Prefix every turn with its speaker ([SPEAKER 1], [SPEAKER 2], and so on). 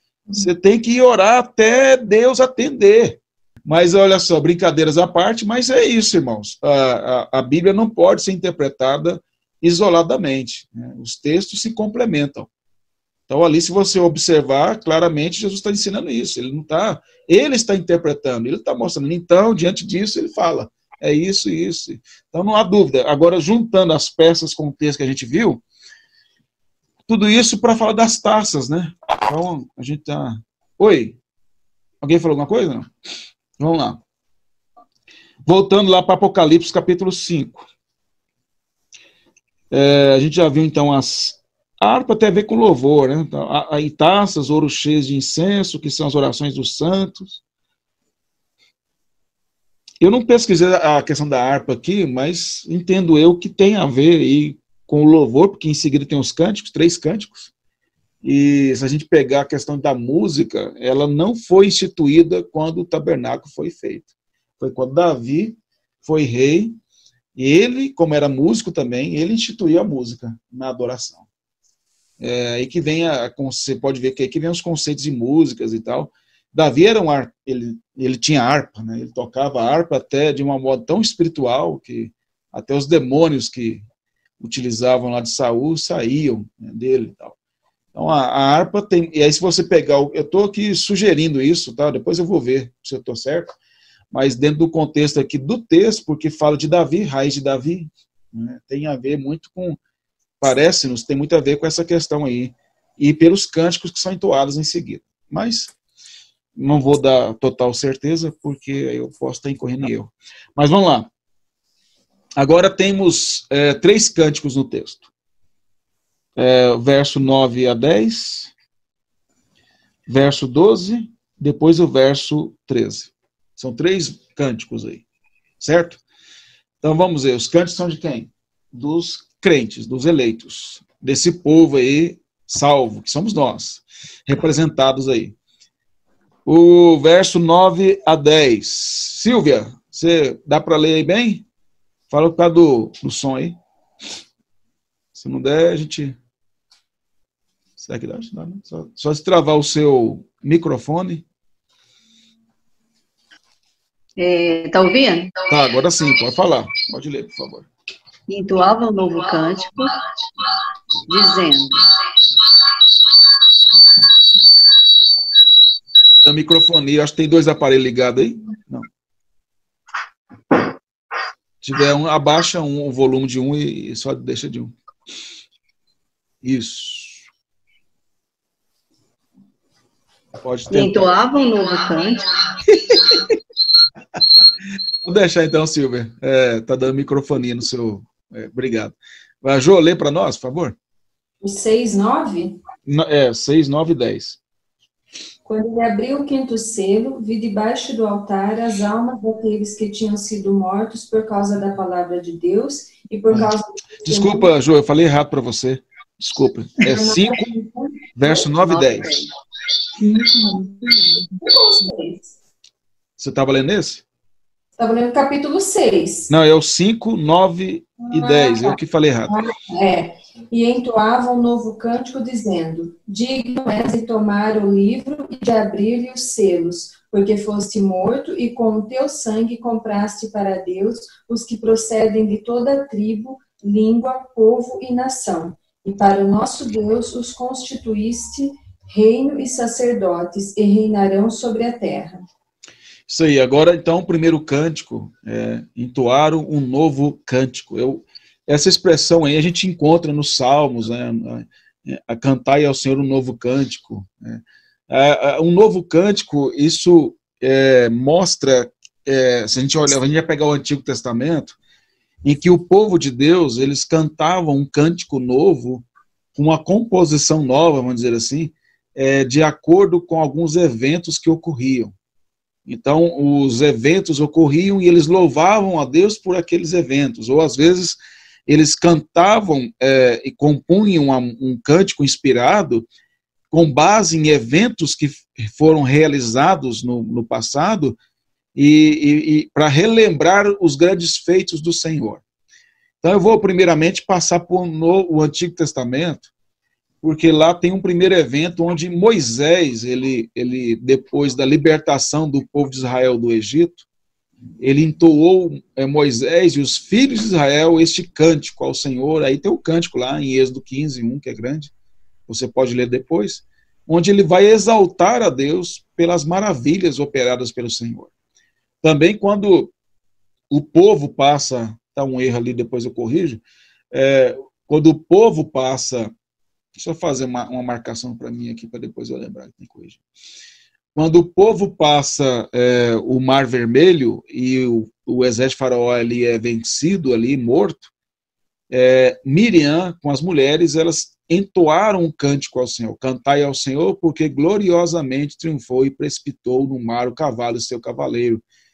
[SPEAKER 1] Você tem que orar até Deus atender. Mas olha só, brincadeiras à parte, mas é isso, irmãos. A, a, a Bíblia não pode ser interpretada isoladamente. Né? Os textos se complementam. Então, ali, se você observar, claramente Jesus está ensinando isso. Ele não está. Ele está interpretando, ele está mostrando. Então, diante disso, ele fala: é isso, isso. Então, não há dúvida. Agora, juntando as peças com o texto que a gente viu, tudo isso para falar das taças, né? Então, a gente tá. Oi? Alguém falou alguma coisa? Não? Vamos lá. Voltando lá para Apocalipse capítulo 5. É, a gente já viu então as. A harpa tem a ver com louvor, né? Então, aí taças, ouro cheios de incenso, que são as orações dos santos. Eu não pesquisei a questão da harpa aqui, mas entendo eu que tem a ver aí com o louvor, porque em seguida tem os cânticos, três cânticos. E se a gente pegar a questão da música, ela não foi instituída quando o tabernáculo foi feito. Foi quando Davi foi rei, e ele, como era músico também, ele instituiu a música na adoração. É, aí que vem a, você pode ver que aí que vem os conceitos de músicas e tal. Davi era um ele, ele tinha harpa, né? Ele tocava harpa até de uma modo tão espiritual que até os demônios que utilizavam lá de Saul saíam né, dele e tal. Então a, a, harpa tem. E aí, se você pegar. Eu estou aqui sugerindo isso, tá? Depois eu vou ver se eu estou certo. Mas dentro do contexto aqui do texto, porque fala de Davi, raiz de Davi, né, tem a ver muito com. Parece-nos, tem muito a ver com essa questão aí. E pelos cânticos que são entoados em seguida. Mas não vou dar total certeza, porque eu posso estar incorrendo erro. Mas vamos lá. Agora temos é, três cânticos no texto. É, verso 9 a 10, verso 12, depois o verso 13. São três cânticos aí, certo? Então vamos ver, os cânticos são de quem? Dos crentes, dos eleitos, desse povo aí salvo, que somos nós, representados aí. O verso 9 a 10. Silvia, você dá para ler aí bem? Fala por causa do, do som aí. Se não der, a gente. Será que dá? Não, né? Só, só se travar o seu microfone.
[SPEAKER 2] É, tá ouvindo?
[SPEAKER 1] Tá, agora sim, pode falar. Pode ler, por favor.
[SPEAKER 2] Entoava um novo cântico, dizendo.
[SPEAKER 1] A microfonia, acho que tem dois aparelhos ligados aí. Não tiver um, abaixa um, o volume de um e, e só deixa de um. Isso.
[SPEAKER 2] Pode tentar. Entoava um novo cântico.
[SPEAKER 1] Vou deixar então, Silvia. É, tá dando microfonia no seu. É, obrigado. Vai, Jô, lê para nós, por favor.
[SPEAKER 3] O 6, 9?
[SPEAKER 1] É, 6, 9 e 10.
[SPEAKER 3] Quando ele abriu o quinto selo, vi debaixo do altar as almas daqueles que tinham sido mortos por causa da palavra de Deus e por causa.
[SPEAKER 1] Desculpa, Ju, eu falei errado para você. Desculpa. É 5, verso 9 e 10. Você estava lendo esse?
[SPEAKER 3] Estava lendo o capítulo 6.
[SPEAKER 1] Não, é o 5, 9 e 10. Ah, eu que falei errado.
[SPEAKER 3] É e entoava um novo cântico, dizendo: Digno és de tomar o livro e de abrir-lhe os selos, porque foste morto e com o teu sangue compraste para Deus os que procedem de toda tribo, língua, povo e nação. E para o nosso Deus os constituíste reino e sacerdotes, e reinarão sobre a terra.
[SPEAKER 1] Isso aí, agora então o primeiro cântico, é, entoaram um novo cântico. Eu essa expressão aí a gente encontra nos Salmos, né? a cantar ao Senhor um novo cântico. Né? Um novo cântico, isso é, mostra, é, se a gente olhar, a gente vai pegar o Antigo Testamento, em que o povo de Deus, eles cantavam um cântico novo, uma composição nova, vamos dizer assim, é, de acordo com alguns eventos que ocorriam. Então, os eventos ocorriam e eles louvavam a Deus por aqueles eventos, ou às vezes eles cantavam é, e compunham um, cântico inspirado com base em eventos que foram realizados no, no passado e, e, e para relembrar os grandes feitos do Senhor. Então eu vou primeiramente passar por no, o Antigo Testamento, porque lá tem um primeiro evento onde Moisés, ele, ele depois da libertação do povo de Israel do Egito, ele entoou é, Moisés e os filhos de Israel este cântico ao Senhor. Aí tem o cântico lá em Êxodo 15, 1, que é grande, você pode ler depois, onde ele vai exaltar a Deus pelas maravilhas operadas pelo Senhor. Também quando o povo passa, está um erro ali, depois eu corrijo, é, quando o povo passa, deixa eu fazer uma, uma marcação para mim aqui, para depois eu lembrar que tem corrigir. Quando o povo passa é, o Mar Vermelho e o, o exército faraó ali é vencido, ali morto, é, Miriam, com as mulheres, elas entoaram um cântico ao Senhor. Cantai ao Senhor, porque gloriosamente triunfou e precipitou no mar o cavalo e seu cavaleiro